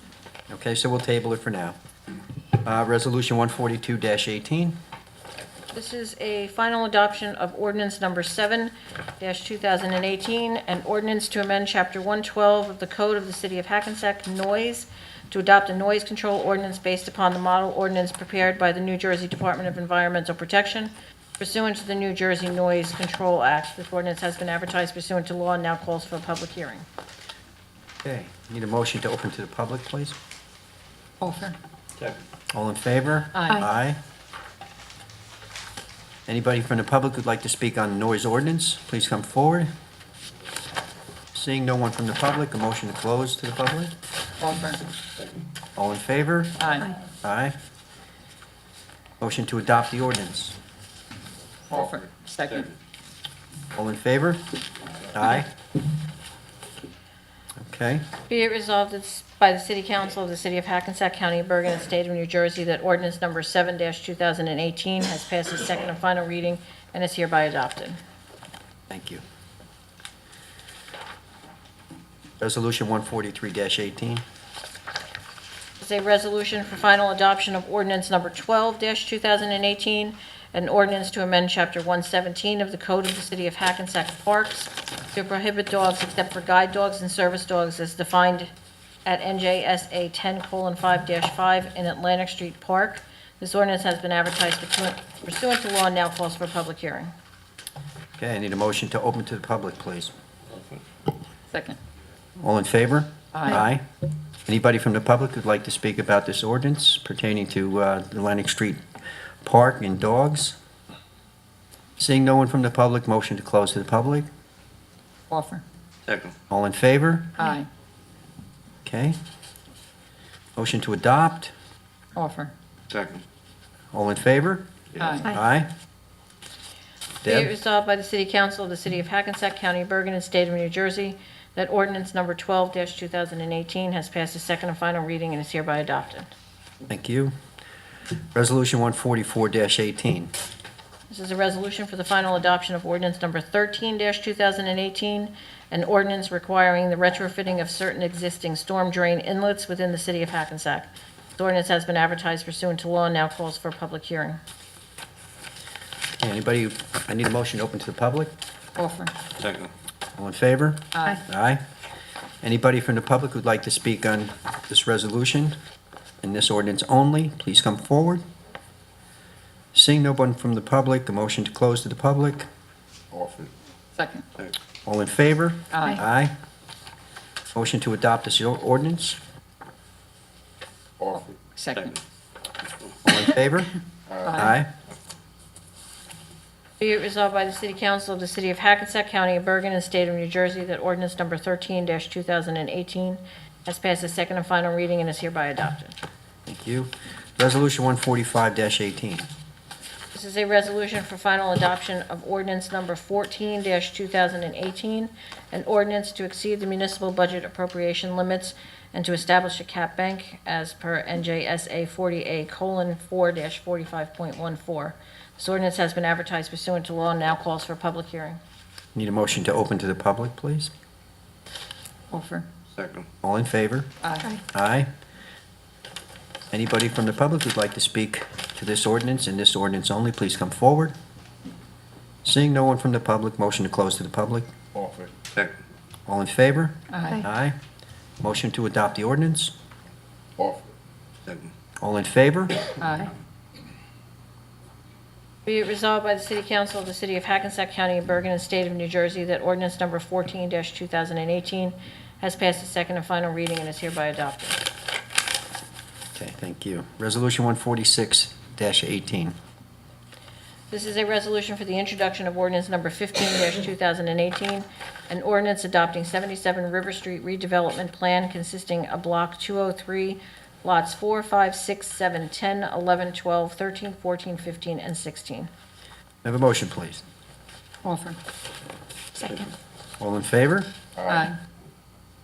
Okay, so we'll table it for now. Uh, Resolution 142-18, This is a final adoption of ordinance number 7-2018, an ordinance to amend Chapter 112 of the Code of the City of Hackensack Noise to adopt a noise control ordinance based upon the model ordinance prepared by the New Jersey Department of Environmental Protection pursuant to the New Jersey Noise Control Act. This ordinance has been advertised pursuant to law and now calls for a public hearing. okay, need a motion to open to the public, please? Offer. All in favor? Aye. Aye. Anybody from the public who'd like to speak on noise ordinance, please come forward. Seeing no one from the public, a motion to close to the public? Offer. All in favor? Aye. Aye. Motion to adopt the ordinance. Offer. Second. All in favor? Aye. Okay, Be it resolved it's by the City Council of the City of Hackensack County of Bergen and State of New Jersey that ordinance number 7-2018 has passed its second and final reading and is hereby adopted. thank you. Resolution 143-18, It's a resolution for final adoption of ordinance number 12-2018, an ordinance to amend Chapter 117 of the Code of the City of Hackensack Parks to prohibit dogs except for guide dogs and service dogs as defined at NJSA 10:5-5 in Atlantic Street Park. This ordinance has been advertised pursuant- pursuant to law and now calls for a public hearing. okay, I need a motion to open to the public, please. Second. All in favor? Aye. Aye. Anybody from the public who'd like to speak about this ordinance pertaining to uh, Atlantic Street Park and dogs? Seeing no one from the public, motion to close to the public? Offer. Second. All in favor? Aye. Okay. Motion to adopt, Offer. Second. all in favor? Aye. Aye. Be it Deb, resolved by the City Council of the City of Hackensack County, Bergen, and State of New Jersey that ordinance number 12-2018 has passed its second and final reading and is hereby adopted. thank you. Resolution 144-18, This is a resolution for the final adoption of ordinance number 13-2018, an ordinance requiring the retrofitting of certain existing storm drain inlets within the City of Hackensack. The ordinance has been advertised pursuant to law and now calls for a public hearing. anybody, I need a motion to open to the public? Offer. Second. All in favor? Aye. Aye. Anybody from the public who'd like to speak on this resolution and this ordinance only, please come forward. Seeing no one from the public, a motion to close to the public. Orford. Second. All in favor? Aye. Aye. Motion to adopt this or- ordinance. Orford. Second. All in favor? Aye. Be it resolved by the City Council of the City of Hackensack County of Bergen and State of New Jersey that ordinance number 13-2018 has passed its second and final reading and is hereby adopted. Thank you. Resolution 145-18. This is a resolution for final adoption of ordinance number 14-2018, an ordinance to exceed the municipal budget appropriation limits and to establish a cap bank as per NJSA 40A:4-45.14. This ordinance has been advertised pursuant to law and now calls for a public hearing. Need a motion to open to the public, please? Offer. Second. All in favor? Aye. Aye. Anybody from the public who'd like to speak to this ordinance and this ordinance only, please come forward. Seeing no one from the public, motion to close to the public. Orford. Second. All in favor? Aye. Aye. Motion to adopt the ordinance. Orford. Second. All in favor? Aye. Be it resolved by the City Council of the City of Hackensack County of Bergen and State of New Jersey that ordinance number 14-2018 has passed its second and final reading and is hereby adopted. Okay, thank you. Resolution 146-18. This is a resolution for the introduction of ordinance number 15-2018, an ordinance adopting 77 River Street redevelopment plan consisting of Block 203, lots 4, 5, 6, 7, 10, 11, 12, 13, 14, 15, and 16. Have a motion, please. Offer. Second. All in favor? Aye.